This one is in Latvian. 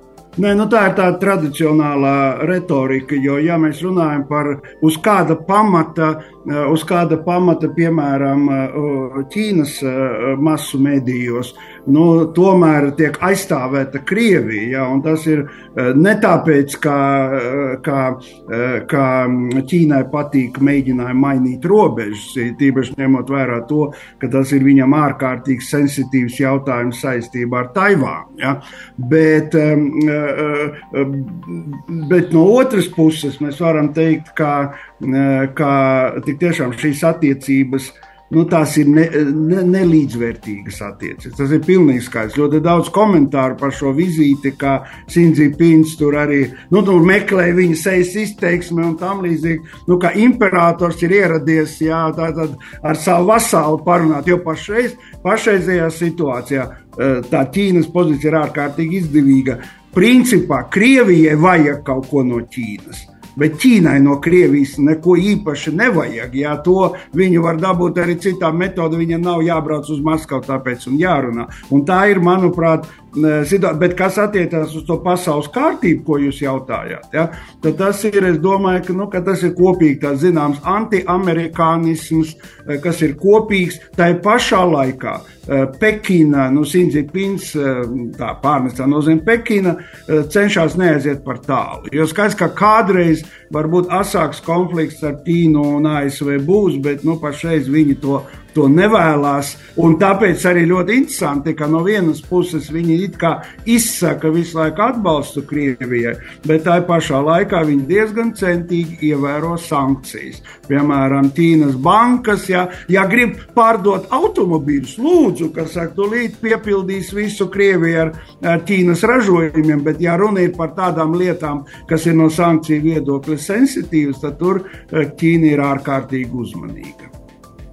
Nē, nu tā ir tā tradicionālā retorika, jo, ja mēs runājam par uz kāda pamata Eh, uz kāda pamata, piemēram, eh, Ķīnas eh, masu medijos, nu, tomēr tiek aizstāvēta Krievija. Ja, tas ir ne tāpēc, ka, ka, ka Ķīnai patīk mēģinājumi mainīt robežas, tīpaši ņemot vērā to, ka tas ir viņam ārkārtīgi sensitīvs jautājums saistībā ar Taivānu. Ja. Bet, bet no otras puses mēs varam teikt, ka ka tik tiešām šīs attiecības nu, tās ir ne, ne, nelīdzvērtīgas attiecības. Tas ir pilnīgi skaidrs. Ļoti daudz komentāru par šo vizīti, kā Sindzipins tur arī nu, tur meklēja viņa sejas izteiksmi un tam līdzīgi. Nu, kā imperators ir ieradies jā, tā, tad, ar savu vasālu parunāt, jo pašreiz, pašreizējā situācijā tā Ķīnas pozīcija ir ārkārtīgi izdevīga. Principā Krievijai vajag kaut ko no Ķīnas. Bet Ķīnai no Krievijas neko īpaši nevajag. Jā, to viņi var dabūt arī citām metodēm. Viņam nav jābrauc uz Maskavu, tāpēc un jārunā. Un tā ir, manuprāt. Bet kas attiecās uz to pasaules kārtību, ko jūs jautājāt, ja, tad tas ir, es domāju, ka, nu, ka tas ir kopīgi tāds zināms anti-amerikānisms, eh, kas ir kopīgs. Tā ir pašā laikā eh, Pekina, nu, Sindzipins, eh, tā pārnestā nozīmē Pekina, cenšas neaiziet par tālu. Jo skaidrs, ka kādreiz varbūt asāks konflikts ar Ķīnu un ASV būs, bet, nu, pašreiz viņi to to nevēlas. Tāpēc arī ļoti interesanti, ka no vienas puses viņi izsaka visu laiku atbalstu Krievijai, bet tā pašā laikā viņi diezgan centīgi ievēro sankcijas. Piemēram, Ķīnas bankas, ja, ja grib pārdot automobīļus, lūdzu, kas saka, tūlīt piepildīs visu Krieviju ar, ar Ķīnas ražojumiem, bet ja runa ir par tādām lietām, kas ir no sankciju viedokļa sensitīvas, tad tur eh, Ķīna ir ārkārtīgi uzmanīga.